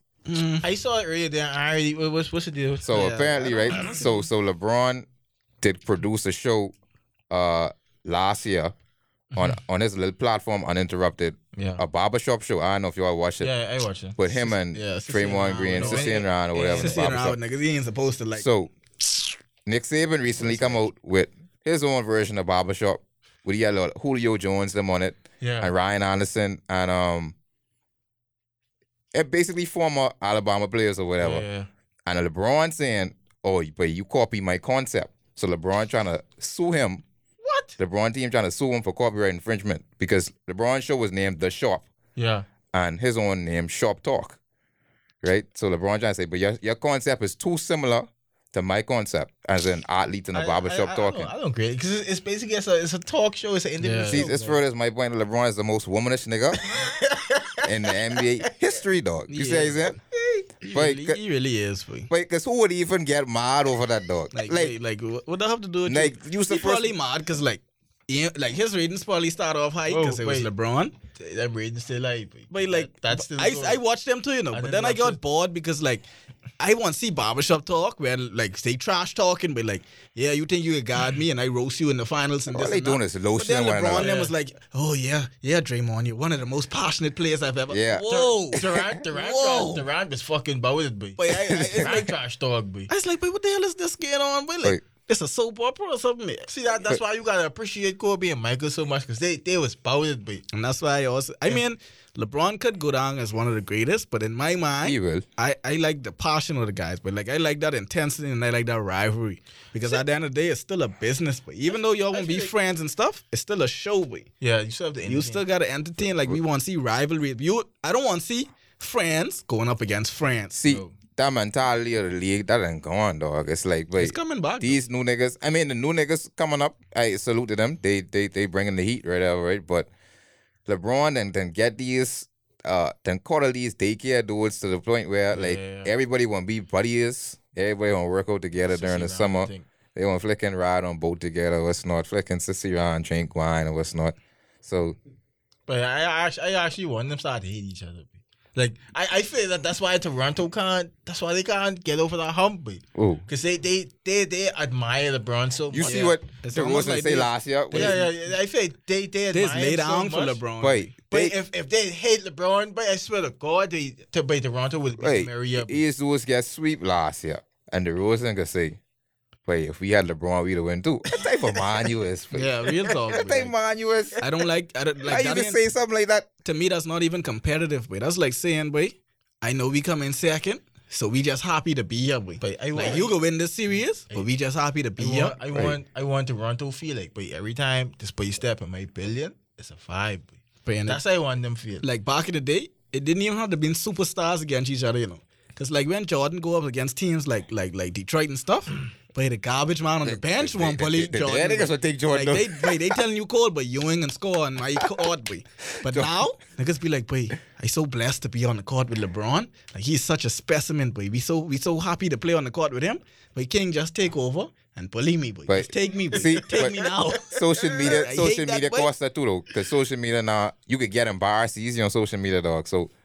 mm, I saw it earlier. Then I already what- what's what's the deal? So Yeah, apparently, right? So so LeBron did produce a show uh last year on Mm-hmm. on his little platform, uninterrupted, yeah, a barbershop show. I don't know if y'all watched it, yeah, I watched it. but him and yeah, Sissy and Draymond Ron, Green, no, Sissy and yeah, Ron, or whatever, yeah. the just sitting barbershop. around with niggas, he ain't supposed to like. So Nick Saban recently come out with his own version of barbershop with he had a lot of Julio Jones them on it Yeah, and Ryan Anderson and um and basically former Alabama players or whatever. yeah. And LeBron saying, Oh, but you copy my concept. So LeBron trying to sue him. What? LeBron team trying to sue him for copyright infringement because LeBron's show was named The Shop Yeah, and his own name, Shop Talk. Right? So LeBron trying to say, but your, your concept is too similar to my concept as an athlete in a I- barbershop I, I, talking. I don't, I don't get it because it's, it's basically it's a, it's a talk show. It's an interview. Yeah. show, See, this man. furthers my point. that LeBron is the most womanish nigga in the NBA history, dog. You see what I'm Yeah. saying? he, But- really, he really is, boy. Like, cause who would even get mad over that dog? Like, Like, like, like, like, what what do I have to do with you? use the He first. probably mad because like, yeah, like his ratings probably start off high Whoa, because it was wait. LeBron. That braiding's still alive. But like, that, that's still. I, going. I watched them too, you know. I didn't but then I watch got it. bored because like, I want to see barbershop talk where like they trash talking, but like, yeah, you think you can guard me and I roast you in the finals and all this. they and doing that. is But then lotion one LeBron another. then was like, "Oh yeah, yeah, Draymond, you're one of the most passionate players I've ever." Yeah. Whoa. Durant, Durant, Whoa. Durant was fucking about it, boy. But I- I- it's Durant like- trash dog, boy. I was like, "Wait, what the hell is this going on? Wait, Wait. like, it's a soap opera or something." See that? That's why you gotta appreciate Kobe and Michael so much because they they was about it, boy. And that's why I also, I mean, LeBron could go down as one of the greatest, but in my mind, He will. I, I like the passion of the guys, but like I like that intensity and I like that rivalry because at the end of the day, it's still a business. But even though y'all won't be feel like- friends and stuff, it's still a show. But Yeah, you still have the. you still gotta entertain. Like we want to see rivalry. You, I don't want to see friends going up against friends. See, No. that mentality of the league, that ain't gone, dog. It's like, wait, It's coming back. these new niggas. I mean, the new niggas coming up. I salute to them. They they they bringing the heat right now, right? But LeBron and then get these, uh, then quarter these daycare dudes to the point where like Yeah. everybody want to be buddies. Everybody want to work out together during the summer. They want to flick and ride on boat together. What's not flicking sissy around, drink wine and what's not. So But I, I actually, I actually want them to start to hate each other. Boy. Like I, I feel that that's why Toronto can't. That's why they can't get over that hump, boy. ooh. Because they, they they they admire LeBron so You much. see Yeah. what It's the almost Rosen like say they- last year? Yeah, yeah, yeah. I feel like they they This admire lay him down so for much. LeBron. Wait, But they- if, if they hate LeBron, but I swear to God, they to be Toronto would be Wait, Maria. these dudes get sweep last year, and the Rosen could say, "Wait, if we had LeBron, we'd have win too." What type of man you is? fam? yeah, real talk. What but, type of like, man you is? I don't like. I don't How like. you That can ain't- say something like that? to me, that's not even competitive. But that's like saying, "Wait, I know we come in second, so we just happy to be here." Boy. But I Like want- you go win this series, but we just happy to be I here. want, I want, I want Toronto feel like, but every time this boy step in my billion, it's a vibe. But But in the- That's how I want them feel. like back in the day, it didn't even have to be superstars against each other, you know. Cause like when Jordan go up against teams like like like Detroit and stuff, But the garbage man on the bench won't they- believe they- they- Jordan. they niggas boy. will take Jordan, Like, though. they, boy, they telling you cold, but Ewing and score and my court, boy. But now niggas be like, boy, I so blessed to be on the court with LeBron. Like he's such a specimen, boy. We so we so happy to play on the court with him. But King just take over and believe me, boy. But- just take me, boy. See, take but- me now. Social I media, hate social that media boy. costs that too though, because social media now you could get embarrassed easy on social media, dog. So